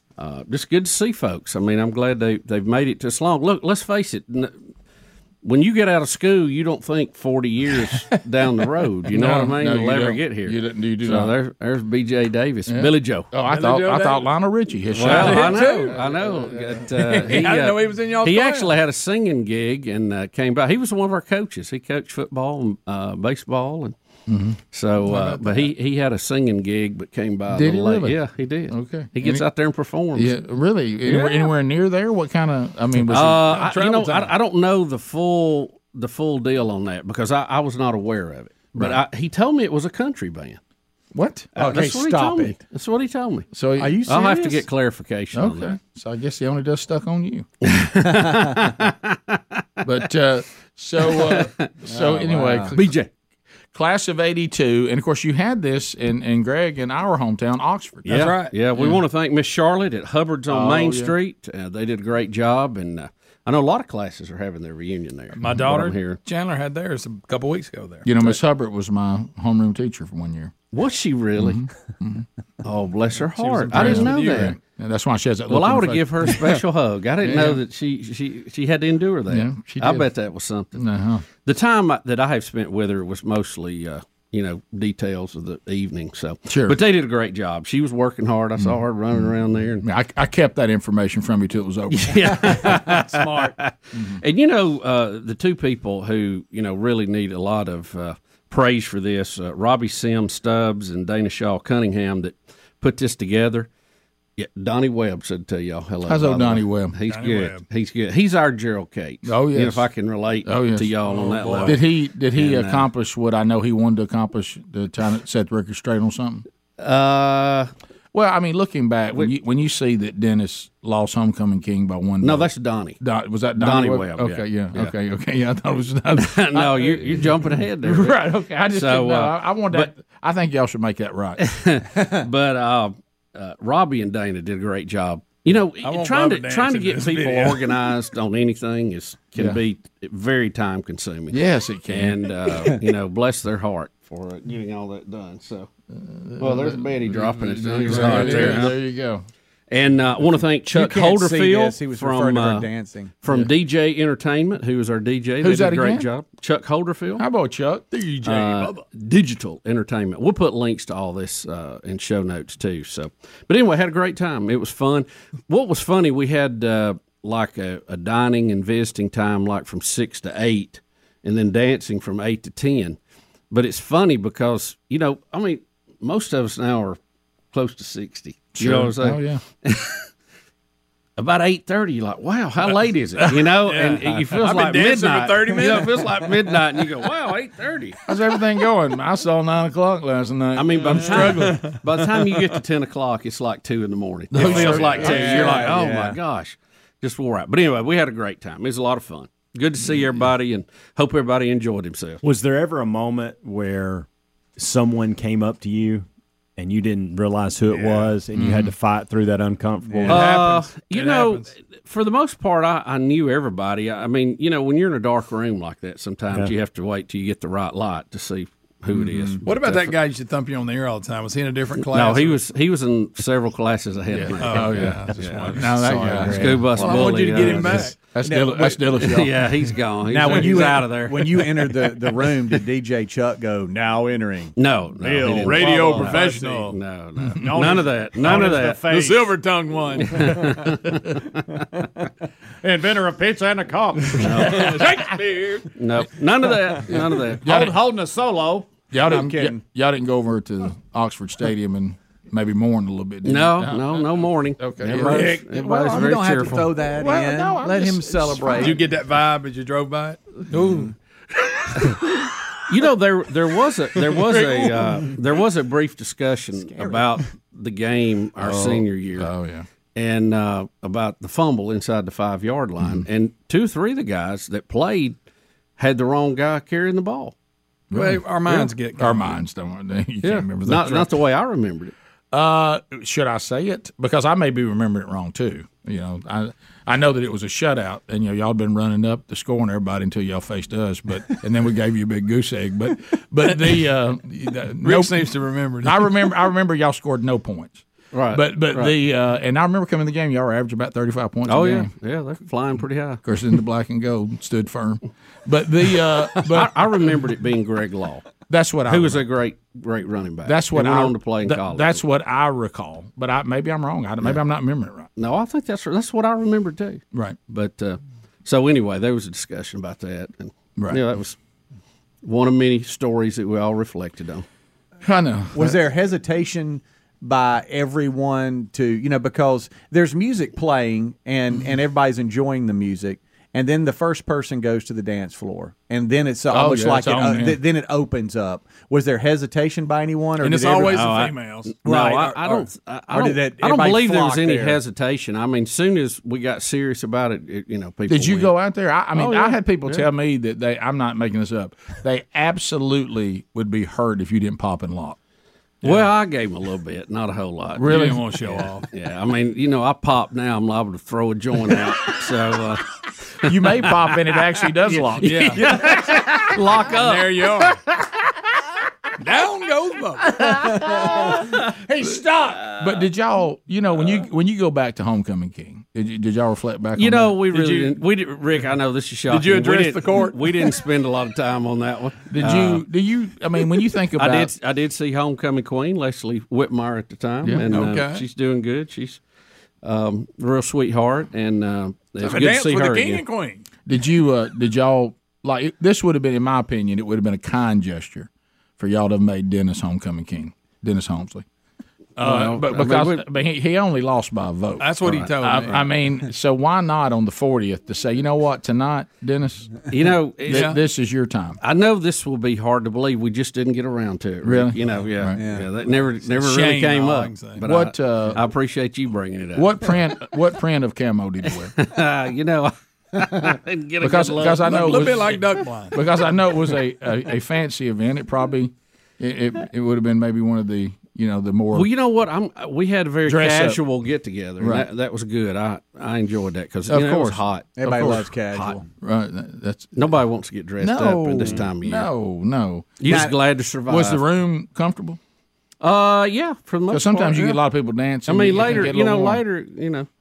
uh, just good to see folks. I mean, I'm glad they they've made it this long. Look, let's face it. n- When you get out of school, you don't think 40 years down the road. You know No, what I mean? no, You'll you never don't. get here. You don't- you do so not. There's, there's B.J. Davis, Billy Joe. Oh, I thought do I that. thought Lionel Richie. His shout Well, I out. know, I know. That, uh, he, I didn't uh, know he was in y'all's He choir. actually had a singing gig and uh, came by. He was one of our coaches. He coached football and uh, baseball, and Mm-hmm. so. Uh, but he he had a singing gig, but came by. a Did little he late. really? Yeah, he did. Okay. he gets Any- out there and performs. Yeah, really? Anywhere, anywhere near there? What kind of? I mean, was Uh, it, I, you know, I, I don't know the full the full deal on that because I, I was not aware of it. But I, he told me it was a country band. what? Uh, Okay, That's what he stop told me. it. That's what he told me. So Are you I'll have to serious? get clarification. on that. Oh, Okay. So I guess the only does stuck on you. but uh, so uh, so anyway, BJ. class of 82 and of course you had this in, in greg in our hometown oxford Yeah, right. Mm. Yeah, we want to thank Miss Charlotte at Hubbard's on Oh, Main yeah. Street. Uh, they did a great job, and uh, I know a lot of classes are having their reunion there. My But I'm daughter here. Chandler had theirs a couple weeks ago. There, you know miss hubbard was my homeroom teacher for one year Was she really? Mm-hmm. Oh, bless her heart! I impressed didn't know with you, that. Rick. And that's why she has that Well, look I on would her have face. give her a special hug. I didn't know that she she she had to endure that. Yeah, she I did. bet that was something. uh-huh. The time I, that I have spent with her was mostly uh, you know details of the evening. So Sure. Mm-hmm. but they did a great job. She was working hard. I saw her running around there. and- I, mean, I, I kept that information from you till it was over. yeah, smart. And you know, uh, the two people who you know really need a lot of uh, praise for this, uh, Robbie Sim Stubbs and Dana Shaw Cunningham, that put this together. Yeah, Donnie Webb said to y'all hello. How's by old the way. Donnie Webb? He's Donnie good. Webb. He's good. He's our Gerald Cates. Oh, You know, yes. if I can relate Oh, yes. to y'all on that level. Did he did he accomplish what I know he wanted to accomplish to try to set the record straight on something? Uh, Well, I mean, looking back, when you when you see that Dennis lost Homecoming King by one, no, vote- that's Donnie. Don, was that Donnie Donnie, Webb? Webb, Okay, yeah. yeah. Yeah. okay, okay, yeah. I thought it was not, no, you're, you're jumping ahead there. Rick. right. Okay, I just So, didn't know. uh, I, I want that. I think y'all should make that right. but uh, uh, Robbie and Dana did a great job. You know, want trying to Robbie trying to dancing in get this people video. organized on anything is can Yeah. be very time consuming. yes, it can. and uh, you know, bless their heart for uh, getting all that done. So, well, there's Betty dropping it. There, It's hot there, huh? you go. And uh, I want to thank Chuck You can't see Holderfield this. He was from referring to her uh, dancing. from DJ Entertainment, who is our Who's DJ. they did that a great again? job. Chuck Holderfield. How about Chuck? uh, digital entertainment. We'll put links to all this uh, in show notes too. So, but anyway, had a great time. It was fun. What was funny, we had uh, like a, a dining and visiting time, like from six to eight, and then dancing from eight to ten. But it's funny because you know, I mean, most of us now are close to sixty. You know what I'm saying? Oh yeah. About eight thirty, you're like, "Wow, how late is it?" You know, and it, it feels Uh, I've been like dancing for midnight. 30 You know, it feels like midnight, and you go, "Wow, eight 30. How's everything going? I saw nine o'clock last night. I mean, by the time by the time you get to ten o'clock, it's like two in the morning. It feels like ten. You're like, oh my gosh, just wore out. But anyway, we had a great time. It was a lot of fun. Good to Mm-hmm. see everybody, and hope everybody enjoyed himself. Was there ever a moment where someone came up to you and you didn't realize who it was and you Mm-hmm. had to fight through that uncomfortable? Uh, happens. you It know, happens. for the most part, I, I knew everybody. I, I mean, you know, when you're in a dark room like that, sometimes you have to wait till you get the right light to see who it is. What about that guy used to thump you on the ear all the time? Was he in a different No, class? he or- was he was in several classes ahead of me. Oh yeah, I just wondered. now that guy. School bus I wanted you to bully, get him uh, back. just- That's Dillis. That's Dillis. y'all. Yeah, he's gone. He's, Now, when he's you out of there. when you entered the, the room, did DJ Chuck go now entering? No, no, he didn't. radio professional, No, no, none of that. None of that. the silver tongued one. Inventor of pizza and a cup. Shakespeare. No, none of that. None of that. Y'all, didn't- holding a solo. y'all didn't. kidding. y- y'all didn't go over to Oxford Stadium and maybe mourn a little bit. did No, you? no, no morning. Okay. Everybody's, Yeah. everybody's you very don't have to cheerful. throw that Well, in. no, I'm Let just- him it's celebrate. Did you get that vibe as you drove by it? Ooh, You know there there was a there was a uh, there was a brief discussion about the game our senior year. Oh yeah. and uh, about the fumble inside the five yard line. Mm-hmm. And two, or three of the guys that played had the wrong guy carrying the ball. well, our minds get Our minds don't. You can't remember that. Not not the way I remembered it. Uh, should I say it? Because I may be remembering it wrong too. You know, I I know that it was a shutout, and you know y'all been running up the score on everybody until y'all faced us, but and then we gave you a big goose egg. But but the uh, the- Rick no, seems to remember. I remember I remember y'all scored no points. Right, But but the uh, and I remember coming to the game, y'all were averaging about thirty five points. Oh a yeah, game. yeah, they're flying pretty high. Of course, then the black and gold stood firm. But the uh, I, but I remembered it being Greg Law, that's what I who was remember. a great great running back. that's what He went I on to play in th- college. That's what I recall. But I maybe I'm wrong. I, maybe I'm not remembering it right. no, I think that's that's what I remember too. Right. But uh, so anyway, there was a discussion about that, and Right. you know, that was one of many stories that we all reflected on. I know. Was there hesitation by everyone to you know because there's music playing and and everybody's enjoying the music. And then the first person goes to the dance floor, and then Oh, it's almost yeah, like it's it, on, uh, yeah. th- then it opens up. Was there hesitation by anyone, or and did it's always every- Oh, the I- females. Right, No, I, or- I or- don't. I, I or don't, did that- I don't everybody believe there was flock any there? hesitation. I mean, soon as we got serious about it, it you know, people. Did you went. go out there? I, I mean, Oh, yeah. I had people tell me that they. I'm not making this up. They absolutely would be hurt if you didn't pop and lock. Well, I gave 'em a little bit, not a whole lot. Really didn't want to show off. Yeah, I mean, you know, I pop now. I'm liable to throw a joint out. So uh, You may pop and it actually does lock. Yeah, lock up. there you are. Down goes both of them. he stopped. But did y'all, you know, when you when you go back to Homecoming King, did, you, did y'all reflect back? Uh. You on know, that? we really did not we did, Rick. I know this is shocking. you We address didn't- the court? We didn't spend a lot of time on that one. Uh, Did you- Do you? I mean, when you think about, I did. I did see homecoming queen Leslie Whitmire at the time, Yeah. and uh, Okay. she's doing good. She's um, a real sweetheart, and uh, it's a good to dance see with the her king again. and queen. Did you? Uh, did y'all like it- this? Would have been, in my opinion, it would have been a kind gesture for y'all to have made Dennis homecoming king, Dennis Holmesley. Uh, Well, but I mean, because we- but he, he only lost by a vote. That's what he told I, me. I mean, so why not on the fortieth to say, you know what, tonight, Dennis, You know, th- it's- this is your time. I know this will be hard to believe. We just didn't get around to it. Rick. Really? You know, yeah, Right. yeah. Yeah. That never, It's a never really shame, came all I up. can say. But What, I, uh, I appreciate you bringing it up. What print? what print of camo did you wear? you know, I didn't get a because good look. because I know it was- blind. Because I know it was a, a, a fancy event. It probably it, it, it would have been maybe one of the you know the more Well, you know what? I'm. uh, We had a very Dress up. casual get together. Right. That, that was good. I I enjoyed that because Of you know, it was course. hot. Everybody Of course. loves casual. Hot. Right. that- That's nobody wants to get dressed no up at this time of year. No, no. You just glad to survive. Was the room comfortable? Uh, yeah, for the most Because sometimes part, you yeah. get a lot of people dancing. I mean, you can later, get a you know, little warm. later, you know,